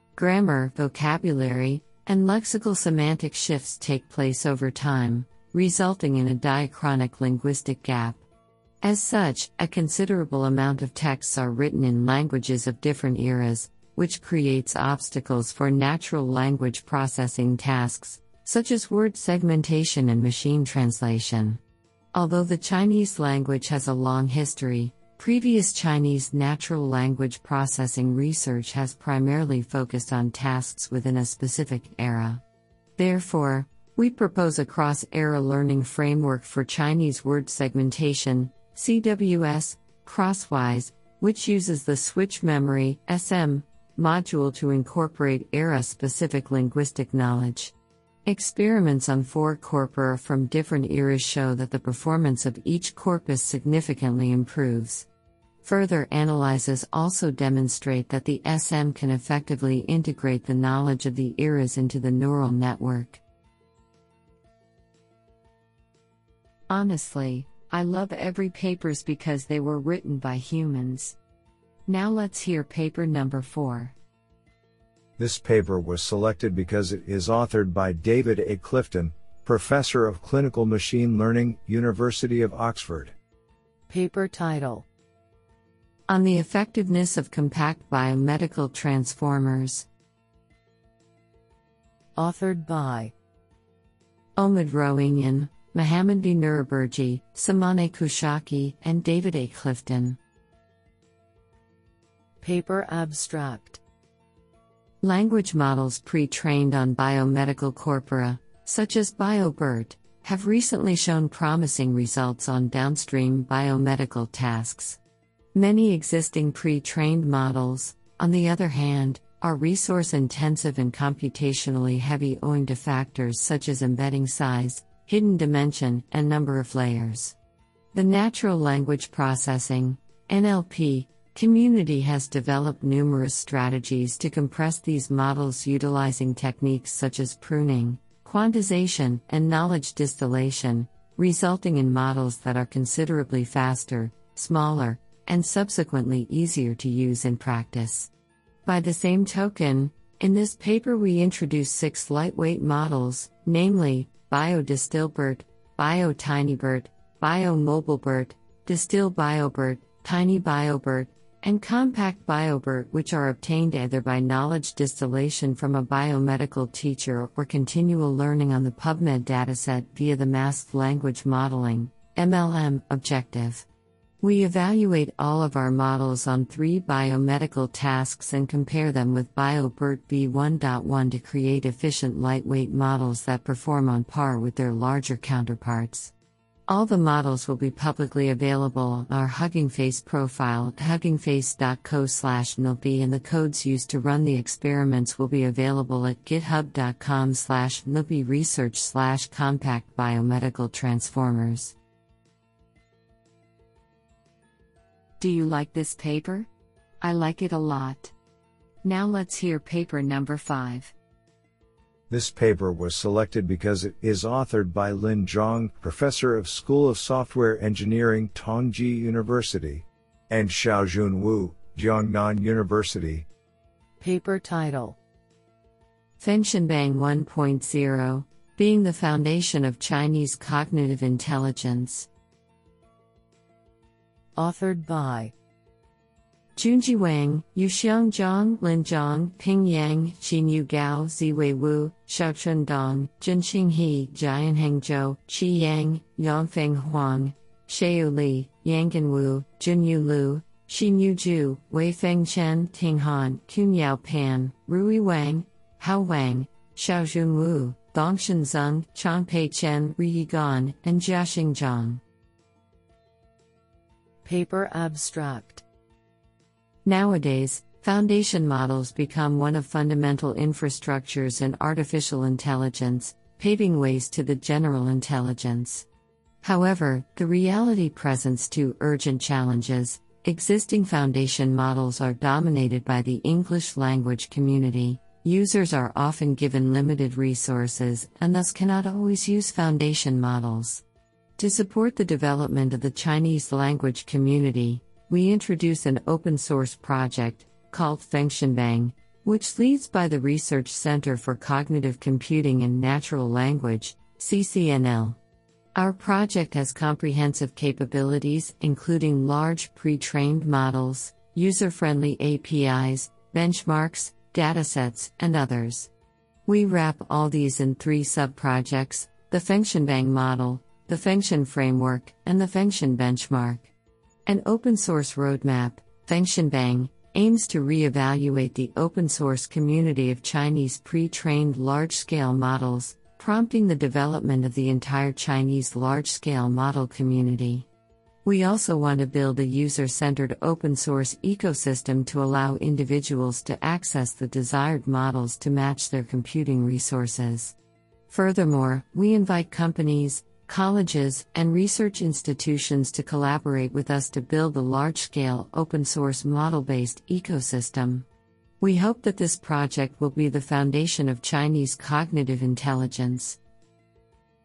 Grammar, vocabulary, and lexical semantic shifts take place over time, resulting in a diachronic linguistic gap. As such, a considerable amount of texts are written in languages of different eras, which creates obstacles for natural language processing tasks, such as word segmentation and machine translation. Although the Chinese language has a long history, previous Chinese natural language processing research has primarily focused on tasks within a specific era. Therefore, we propose a cross era learning framework for Chinese word segmentation, CWS, Crosswise, which uses the switch memory, SM, module to incorporate era specific linguistic knowledge. Experiments on four corpora from different eras show that the performance of each corpus significantly improves. Further analyses also demonstrate that the SM can effectively integrate the knowledge of the eras into the neural network. Honestly, I love every papers because they were written by humans. Now let's hear paper number 4. This paper was selected because it is authored by David A. Clifton, Professor of Clinical Machine Learning, University of Oxford. Paper title On the effectiveness of compact biomedical transformers. Authored by Omid Rohanian, Mohammadmahdi Nouriborji, Samaneh Kouchaki, and David A. Clifton. Paper abstract Language models pre trained on biomedical corpora, such as BioBERT, have recently shown promising results on downstream biomedical tasks. Many existing pre trained models, on the other hand, are resource intensive and computationally heavy owing to factors such as embedding size, hidden dimension, and number of layers. The natural language processing, NLP, community has developed numerous strategies to compress these models utilizing techniques such as pruning, quantization, and knowledge distillation, resulting in models that are considerably faster, smaller, and subsequently easier to use in practice. By the same token, in this paper we introduce six lightweight models, namely BioDistilBERT, BioTinyBERT, BioMobileBERT, DistilBioBERT, TinyBioBERT, and compact BioBERT, which are obtained either by knowledge distillation from a biomedical teacher or continual learning on the PubMed dataset via the Masked Language Modeling MLM objective. We evaluate all of our models on three biomedical tasks and compare them with BioBERT v1.1 to create efficient lightweight models that perform on par with their larger counterparts. All the models will be publicly available on our Hugging Face profile at huggingface.co slash NLP and the codes used to run the experiments will be available at github.com slash NLP research slash compact biomedical transformers. Do you like this paper? I like it a lot. Now let's hear paper number 5. This paper was selected because it is authored by Lin Zhang, professor of School of Software Engineering, Tongji University, and Xiaojun Wu, Jiangnan University. Paper title Fengshenbang 1.0 Being the Foundation of Chinese Cognitive Intelligence. Authored by Junjie Wang, Yuxiang Zhang, Lin Zhang, Ping Yang, Xinyu Gao, Ziwei Wu, Xiaoqun Dong, Junqing He, Jianheng Zhuo, Qi Yang, Yongfeng Huang, Xiao Li, Yanghan Wu, Junyu Lu, Xin Xinyu Zhu, Weifeng Chen, Ting Han, Kunhao Pan, Rui Wang, Hao Wang, Xiaojun Wu, Dongshan Zeng, Chongpei Chen, Ri Gan, and Jiaxing Zhang. Paper abstract Nowadays, foundation models become one of fundamental infrastructures in artificial intelligence, paving ways to the general intelligence. However, the reality presents two urgent challenges. Existing foundation models are dominated by the English language community. Users are often given limited resources and thus cannot always use foundation models. To support the development of the Chinese language community, we introduce an open source project called Fengshenbang, which leads by the Research Center for Cognitive Computing and Natural Language, CCNL. Our project has comprehensive capabilities, including large pre trained models, user friendly APIs, benchmarks, datasets, and others. We wrap all these in three sub projects the Fengshenbang model, the Fengshen framework, and the Fengshen benchmark. An open source roadmap, Fengshenbang, aims to re-evaluate the open source community of Chinese pre-trained large-scale models, prompting the development of the entire Chinese large scale model community. We also want to build a user centered open source ecosystem to allow individuals to access the desired models to match their computing resources. Furthermore, we invite companies, colleges, and research institutions to collaborate with us to build a large scale open source model based ecosystem. We hope that this project will be the foundation of Chinese cognitive intelligence.